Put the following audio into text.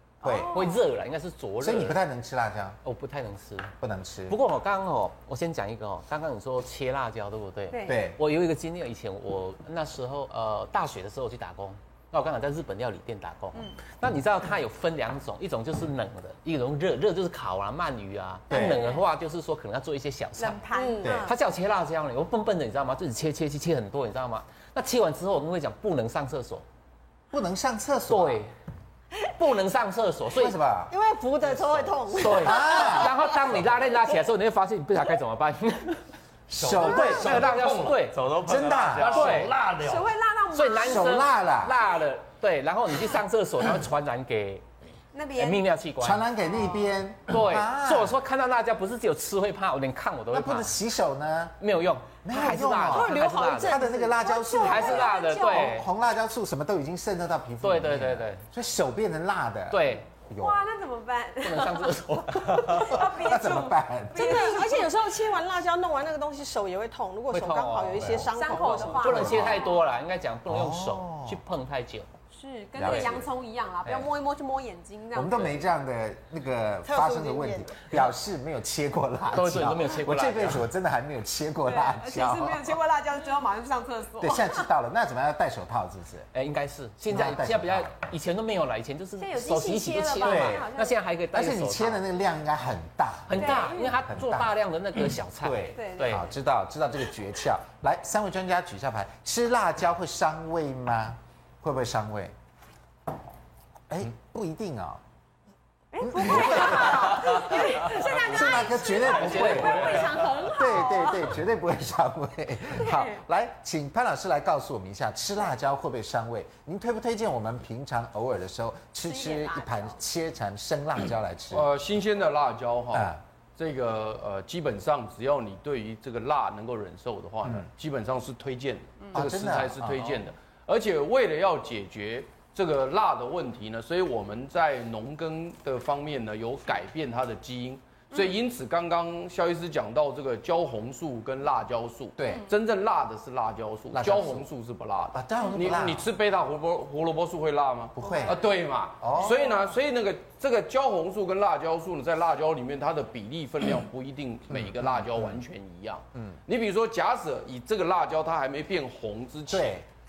会，哦会热了，应该是灼热。哦所以你不太能吃辣椒，我不太能吃。不能吃不。过我刚刚哦，我先讲一个哦，刚刚你说切辣椒对不对？对对，我有一个经历，以前我那时候呃大学的时候去打工，那我刚好在日本料理店打工。啊那你知道它有分两种，一种就是冷的，一种热，热就是烤啊、鳗鱼啊。对那冷的话就是说可能要做一些小菜冷。盘，嗯对他叫我切辣椒呢，我笨笨的，你知道吗？自己切切切切很多，你知道吗？那切完之后，我跟会讲不能上厕所，不能上厕所。对，，不能上厕 所，所以为什么？啊因为扶的时候会痛。对，然后当你拉链拉起来的时候，你会发现你不晓得该怎么办。手对，那个辣椒是对，手都真的啊对，辣的水会辣到所以男手生辣了辣了，对，然后你去上厕所，然后传染给那呃边泌尿器官，传染给那边。对，啊所以我说看到辣椒不是只有吃会怕，我连看我都那会不怕能，洗手呢？没有用，没有它还是辣用哦的，它还是它辣的，的那个辣椒素还是辣的，对哦红辣椒素什么都已经渗透到皮肤里面了。对对对对所以手变成辣的。，对，有哇，那怎么办？不能上厕所，要 憋 那住怎么办？真的，而且有时候切完辣椒弄完那个东西，手也会痛。如果手会痛哦刚好有一些伤伤口口或的什么话，不能切太多了，应该讲不能用哦手去碰太久，是跟那个洋葱一样啦，不要摸一摸去摸眼睛这样我们。都没这样的那个发生的问特殊经题 验，表示没有切过辣椒。都是你都没有切过辣椒我这辈子我真的还没有切过对，辣而且椒是。没有切过辣椒之后马上去上厕所对，。现在知道了，那怎么样要戴手套？是不是？哎，应该是现在现在比较，以前都没有了，以前就是在有机器手洗一洗就切切了吧对嘛，那现在还可以戴而着且手套，你切的那个量应该很大。很大，对因为它做很大大量的那个小菜，对对对好，，知道知道这个诀窍。来，三位专家举一下牌，吃辣椒会伤胃吗？会不会伤胃？嗯哎，不一定哦。现在圣跟诞大哥绝对不会。胃肠很好。 对对对，绝对不会伤 胃。好，来，请潘老师来告诉我们一下，吃辣椒会不会伤胃？您推不推荐我们平常偶尔的时候吃吃一吃点一辣椒盘切成生辣椒来吃？呃，新鲜的辣椒哈、啊这个呃，基本上只要你对于这个辣能够忍受的话呢，基本上是推荐的，嗯这哦个真食的啊材是推荐的。而且为了要解决这个辣的问题呢，所以我们在农耕的方面呢有改变它的基因。嗯所以，因此刚刚肖医师讲到这个焦红素跟辣椒素，对真正辣的是辣椒素，辣椒焦素红素是不辣的啊当然不你辣你吃贝塔胡萝卜胡萝卜素会辣吗？不会啊，对嘛。哦所以呢，所以那个这个焦红素跟辣椒素呢，在辣椒里面它的比例分量不一定每个辣椒完全一样。嗯，你比如说，假设以这个辣椒它还没变红之前，对